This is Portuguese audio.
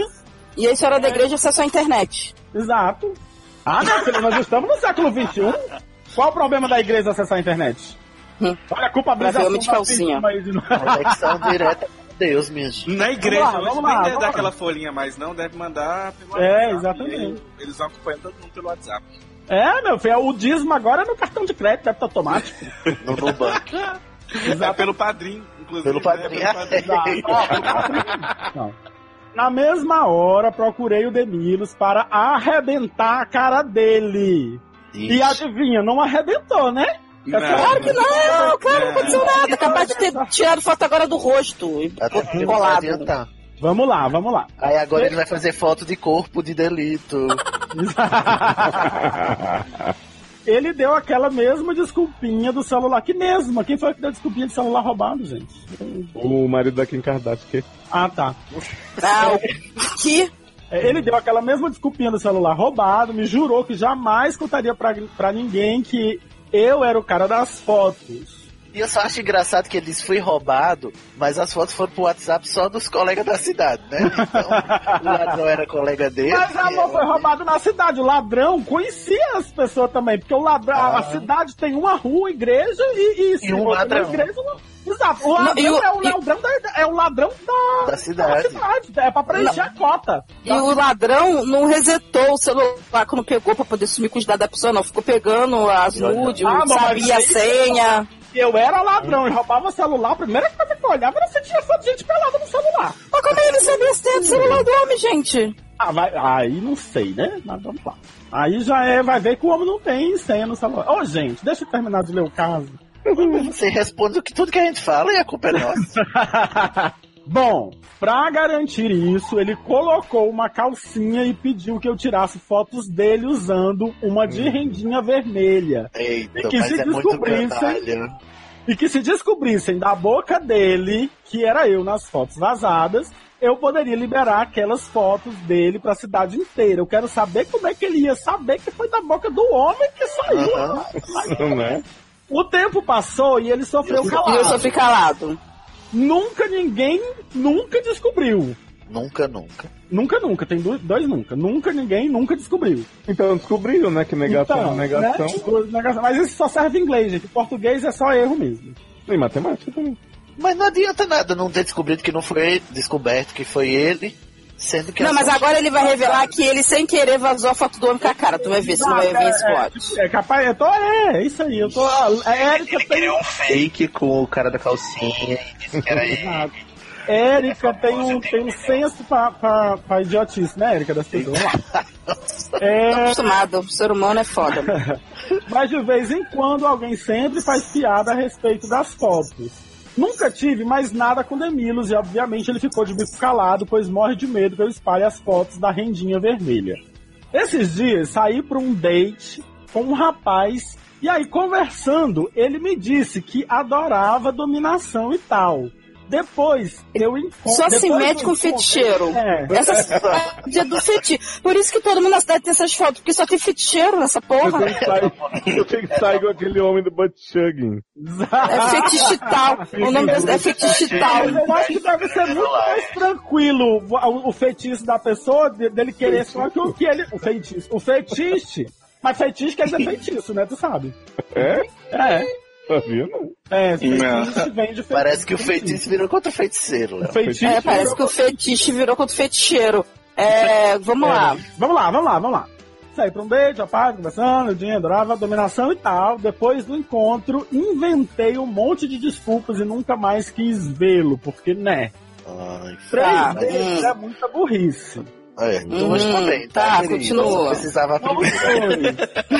e a história da igreja acessou a internet. Exato. Ah, meu filho, nós estamos no século XXI. Qual o problema da igreja acessar a internet? Olha a culpabilização Problema de da calcinha. vítima aí de novo. Conexão direta com Deus, minha gente. Na igreja, Vamos lá, hoje vamos nem lá, deve vamos dar lá. aquela folhinha mais, não, deve mandar pelo É, WhatsApp. exatamente. E aí, Eles vão acompanhando todo mundo pelo WhatsApp. É, meu filho, o dízimo agora é no cartão de crédito, débito automático. No Nubank. É pelo padrinho, inclusive. Pelo né? padrinho. padrinho. Na mesma hora, procurei o Demilos para arrebentar a cara dele. E adivinha, não arrebentou, né? Não. Claro que Ah, não, claro, não aconteceu nada. Capaz de ter tirado foto agora do rosto e É, porque não vai colado. adiantar. Vamos lá, vamos lá. Aí agora ele vai fazer foto de corpo de delito. Ele deu aquela mesma desculpinha do celular. Que mesma? Quem foi que deu desculpinha de celular roubado, gente? O marido da Kim Kardashian. que- Ah, tá. Ah, que? É, Ele deu aquela mesma desculpinha do celular roubado, me jurou que jamais contaria pra, pra ninguém que eu era o cara das fotos. E eu só acho engraçado que ele disse fui roubado, mas as fotos foram pro WhatsApp só dos colegas da cidade, né? Então, o ladrão era colega dele. é Mas e amor, eu- foi roubado na cidade. O ladrão conhecia as pessoas também, porque o ladrão, a cidade tem uma rua, igreja e, e, se Ah. um for uma ladrão. igreja, não- Exato, o Não, ladrão e o- é o ladrão, da, é o ladrão da, Da cidade. da cidade, É pra preencher a cota. E o ladrão não resetou o celular quando pegou pra poder sumir com os dados da pessoa, não. Ficou pegando as nudes, Ah, mas sabia a isso- senha. Eu era ladrão e roubava celular. A primeira coisa que eu olhava era se tinha foto de gente pelada no celular. Mas como ele sabia se tinha celular do homem, gente? Ah, vai, aí não sei, né? Mas vamos lá. Aí já é, vai ver que o homem não tem senha no celular. Ô, gente, deixa eu terminar de ler o caso. Uhum. Você responde o que tudo que a gente fala e a culpa é nossa. Bom, pra garantir isso, ele colocou uma calcinha e pediu que eu tirasse fotos dele usando uma de rendinha vermelha. Eita, e que mas se é muito descobrissem. canalha. E que se descobrissem da boca dele que era eu nas fotos vazadas, eu poderia liberar aquelas fotos dele pra cidade inteira. Eu quero saber como é que ele ia saber que foi da boca do homem que saiu. Não é? O tempo passou e ele sofreu E eu- calado. e eu sofri calado. Nunca ninguém nunca descobriu. Nunca, nunca. Nunca, nunca. Tem dois, dois nunca. Nunca ninguém nunca descobriu. Então descobriram, né? Que negação é negação. né? Tipo, negação. Mas isso só serve em inglês, gente. Português é só erro mesmo. E matemática também. Mas não adianta nada não ter descobrido que não foi descoberto que foi ele, sendo que é Não, as mas fotos- agora ele vai revelar que ele, sem querer, vazou a foto do homem com a cara. Tu vai ver, se não vai ver esse é, foto. é, capaz, eu tô, é, é isso aí, eu tô. A Érica tem. um Fake com o cara da calcinha. e disse que era ele. Exato. Érica tem um, tem um senso pra, pra, pra idiotice, né, Érica? Das pessoas. Vamos lá. É... Tô acostumado, o ser humano é foda. Mas de vez em quando alguém sempre faz piada a respeito das fotos. Nunca tive mais nada com Demilos e obviamente ele ficou de bico calado, pois morre de medo que eu espalhe as fotos da rendinha vermelha. Esses dias saí para um date com um rapaz e aí conversando ele me disse que adorava dominação e tal. Depois eu encontro. Só se mete com feticheiro. Essas é do fetiche. Por isso que todo mundo na cidade tem essas fotos, porque só tem feticheiro nessa Eu porra. tenho que sair, eu tenho que sair com aquele homem do butt chugging. É fetichital. O nome desse é fetichital. Eu acho que deve ser muito mais tranquilo o, o feitiço da pessoa, de- dele querer só que o que ele. O feitiço. O feitiço. Mas feitiço quer dizer feitiço, né? Tu sabe? É? É. Sabia não? É, Não. feitiço vem de feitiço. Parece que o feitiço virou contra o feiticeiro, Léo. Feitiço. É, parece que o fetiche virou contra o feticheiro. É, vamos lá. Vamos lá, vamos lá, vamos lá. Saí pra um beijo, rapaz, conversando, o dinheiro adorava a dominação e tal. Depois do encontro, inventei um monte de desculpas e nunca mais quis vê-lo, porque, né? Ai, Pra tá, mim, mas- é muita burrice. É, Hum, então respondendo, tá, tá, querido? continua. Só precisava primeiro.